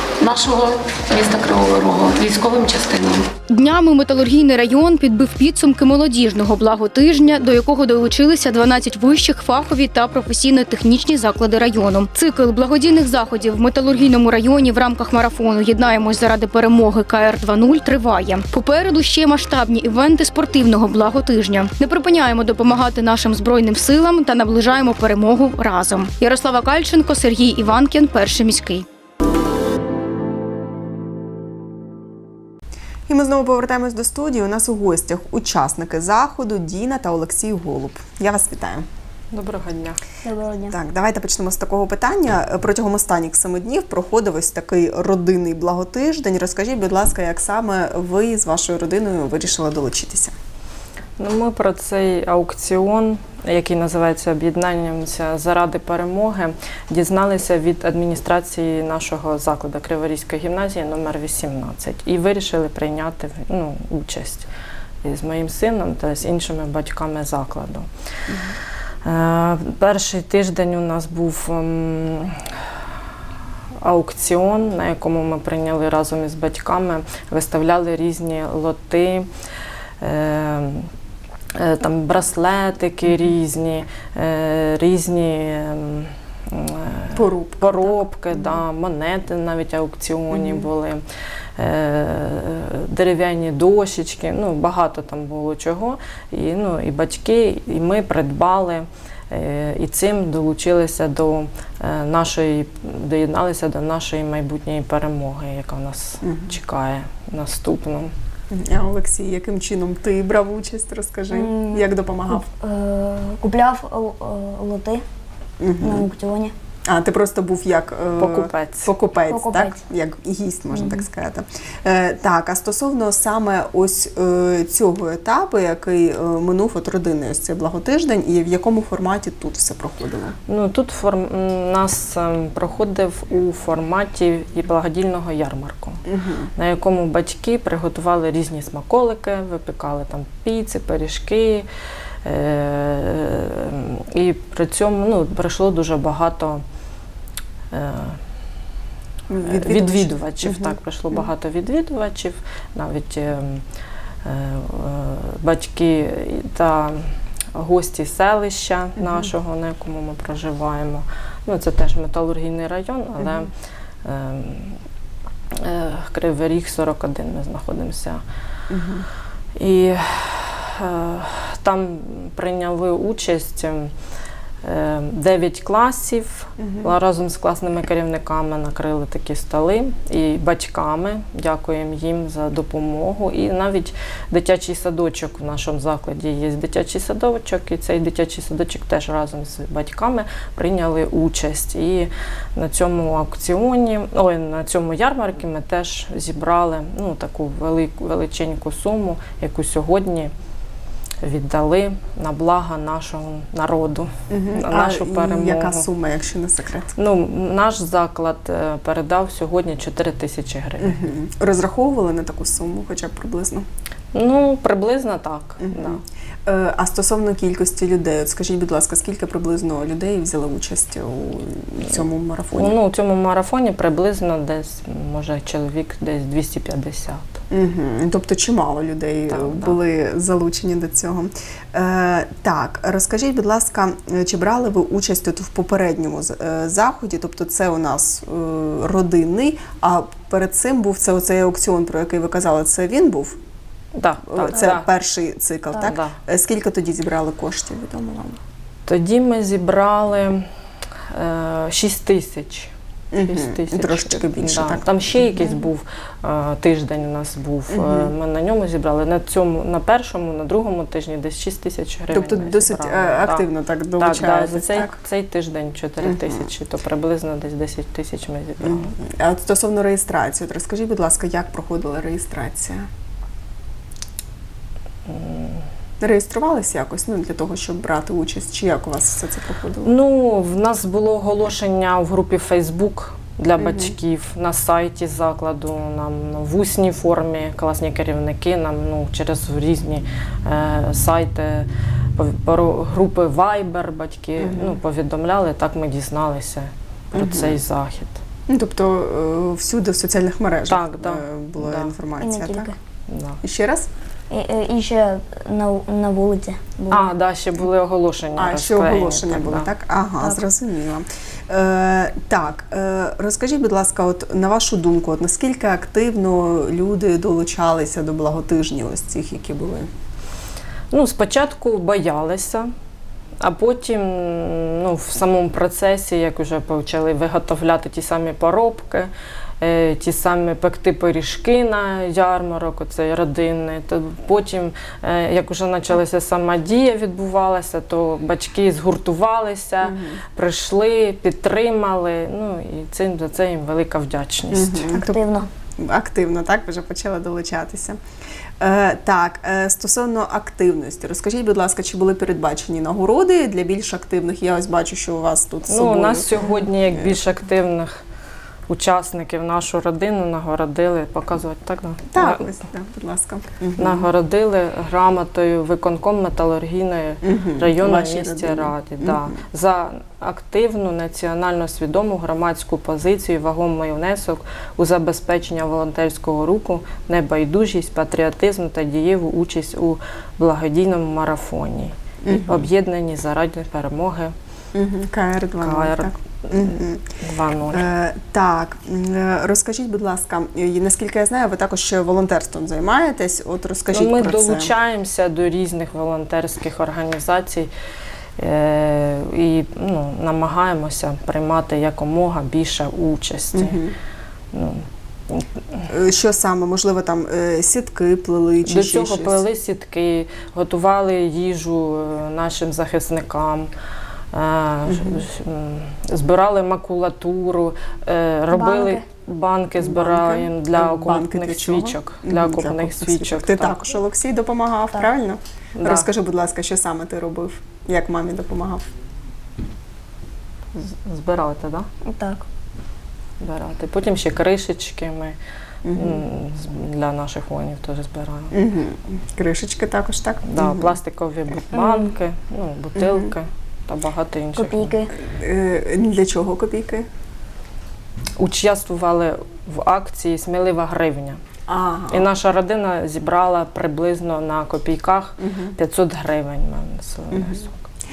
нашого міста Кривого Рогу, військовим частинам. Днями металургійний район підбив підсумки молодіжного благотижня, до якого долучилися 12 вищих фахові та професійно-технічні заклади району. Цикл благодійних заходів в металургійному районі в рамках марафону Єднаємось заради перемоги КР 2.0 триває. Попереду ще масштабні івенти спортивного благотижня. Не припиняємо допомагати нашим збройним силам та наближаємо перемогу разом. Ярослава Кальченко, Сергій Іванкін, перший міський. І ми знову повертаємось до студії. У нас у гостях учасники заходу Діна та Олексій Голуб. Я вас вітаю. Доброго дня. Так, давайте почнемо з такого питання. Протягом останніх семи днів проходив ось такий родинний благотиждень. Розкажіть, будь ласка, як саме ви з вашою родиною вирішили долучитися? Ну, ми про цей аукціон, який називається Об'єднаннямся заради перемоги, дізналися від адміністрації нашого закладу Криворізької гімназії номер 18 і вирішили прийняти ну, участь. з моїм сином та з іншими батьками закладу. Е, Перший тиждень у нас був ем, аукціон, на якому ми прийняли разом із батьками, виставляли різні лоти. е, е, Там браслетики різні, е, різні ем, е, Порубки, поробки, да, монети навіть аукціоні були, е, дерев'яні дощечки, ну багато там було чого. І, ну, і батьки, і ми придбали. е, І цим долучилися до е, нашої, доєдналися до нашої майбутньої перемоги, яка нас чекає наступно. А Олексій, яким чином ти брав участь? Розкажи, М, як допомагав? Е, Купляв л- е, лоти на аукціоні. А ти просто був як е, Покупець. покупець, Покупець. так? Як гість, можна так сказати. Е, так, а стосовно саме ось е, цього етапу, який е, минув от родини, ось цей благотиждень, і в якому форматі тут все проходило? Ну тут форм нас ем, проходив у форматі і благодійного ярмарку, на якому батьки приготували різні смаколики, випікали там піци, пиріжки. Е, і при цьому ну, прийшло дуже багато е, відвідувачів. Так, прийшло багато відвідувачів, навіть е, е, батьки та гості селища нашого, на якому ми проживаємо. Ну, це теж металургійний район, але е, Кривий Ріг 41 ми знаходимося. І е, там прийняли участь е, 9 класів. Разом з класними керівниками накрили такі столи і батьками. Дякуємо їм за допомогу. І навіть дитячий садочок в нашому закладі є дитячий садочок, і цей дитячий садочок теж разом з батьками прийняли участь. І на цьому аукціоні, ой, на цьому ярмарці ми теж зібрали ну, таку велику величеньку суму, яку сьогодні віддали на благо нашого народу, на нашу а перемогу. яка сума, якщо не секрет? Ну, наш заклад е, передав сьогодні 4 тисячі гривень. Угу. Розраховували на таку суму, хоча б приблизно. Ну, приблизно так. Да. Е, А стосовно кількості людей, от скажіть, будь ласка, скільки приблизно людей взяли участь у цьому марафоні? Ну, у цьому марафоні приблизно десь, може, чоловік десь 250. Угу. Тобто чимало людей Так, були залучені до цього. Е, так, розкажіть, будь ласка, чи брали ви участь от в попередньому е, заході? Тобто, це у нас е, родинний, а перед цим був це оцей аукціон, про який ви казали, це він був? Да, так, це да. перший цикл, так? Да. Е, Скільки тоді зібрали коштів, відомо вам? Тоді ми зібрали е, 6 тисяч. Мгм. 6 тисяч. Трошечки більше, Да. так? Там ще якийсь був е, тиждень у нас був. Е, Ми на ньому зібрали. На цьому, на першому, на другому тижні десь 6 тисяч гривень. Тобто досить зібрали. Да. активно так Так, да, за цей, так? цей тиждень 4 тисячі, то приблизно десь 10 тисяч ми зібрали. Мгм. А стосовно реєстрації, от розкажіть, будь ласка, як проходила реєстрація? Реєструвалися якось ну, для того, щоб брати участь, чи як у вас все це проходило? Ну, в нас було оголошення в групі Facebook для батьків на сайті закладу. Нам ну, в усній формі класні керівники нам ну, через різні е, сайти, групи Viber батьки ну, повідомляли. Так ми дізналися про цей захід. Ну, тобто е, всюди в соціальних мережах Так, да. е, була Да. І не інформація, тільки. так? Да. І ще раз? І, і- і ще на, на вулиці було. А, да, ще були оголошення. А, ще оголошення були, да. так? Ага, Так. зрозуміло. Е, так, е, розкажіть, будь ласка, от на вашу думку, от наскільки активно люди долучалися до благотижні ось цих, які були? Ну, спочатку боялися, а потім ну, в самому процесі, як вже почали виготовляти ті самі поробки, е, ті самі пекти пиріжки на ярмарок, оцей родинний. То потім, е, як вже почалася сама дія відбувалася, то батьки згуртувалися, прийшли, підтримали. Ну і цим за це їм велика вдячність. Мгм. Активно. Активно, так, вже почали долучатися. Е, так, е, стосовно активності, розкажіть, будь ласка, чи були передбачені нагороди для більш активних? Я ось бачу, що у вас тут з Ну, собою. у нас сьогодні як більш активних учасників, нашу родину нагородили, показувати так? да? Так, На- ось, так, будь ласка. Нагородили грамотою виконком металургійної Мгм. району Вашій родині. Раді да, Мгм. за активну національно свідому громадську позицію, і вагомий внесок у забезпечення волонтерського руху, небайдужість, патріотизм та дієву участь у благодійному марафоні, Мгм. об'єднані заради перемоги. КР 2 КР так. Мгм. 2.0. Е, так, е, розкажіть, будь ласка, наскільки я знаю, ви також волонтерством займаєтесь. От розкажіть Ну, ми про це. долучаємося до різних волонтерських організацій е, і ну, намагаємося приймати якомога більше участі. Мгм. Ну, Е, Що саме? Можливо, там е, сітки плели чи до цього щось? плели сітки, готували їжу нашим захисникам. Збирали макулатуру, е, робили Банки. збираємо для Банки для чого? свічок. Для окопних свічок. Ти так. також Олексій допомагав, Так. правильно? Да. Розкажи, будь ласка, що саме ти робив? Як мамі допомагав? З- Збирати, так? Да? Так. збирати. Потім ще кришечки ми з- для наших воїнів теж збираємо. Угу. Кришечки також, так? Да, Мгм. Пластикові банки, ну, бутилки та багато інших. Копійки. Е, Для чого копійки? Участвували в акції Смілива гривня. Ага. І наша родина зібрала приблизно на копійках 500 гривень. Ми внесли внесок.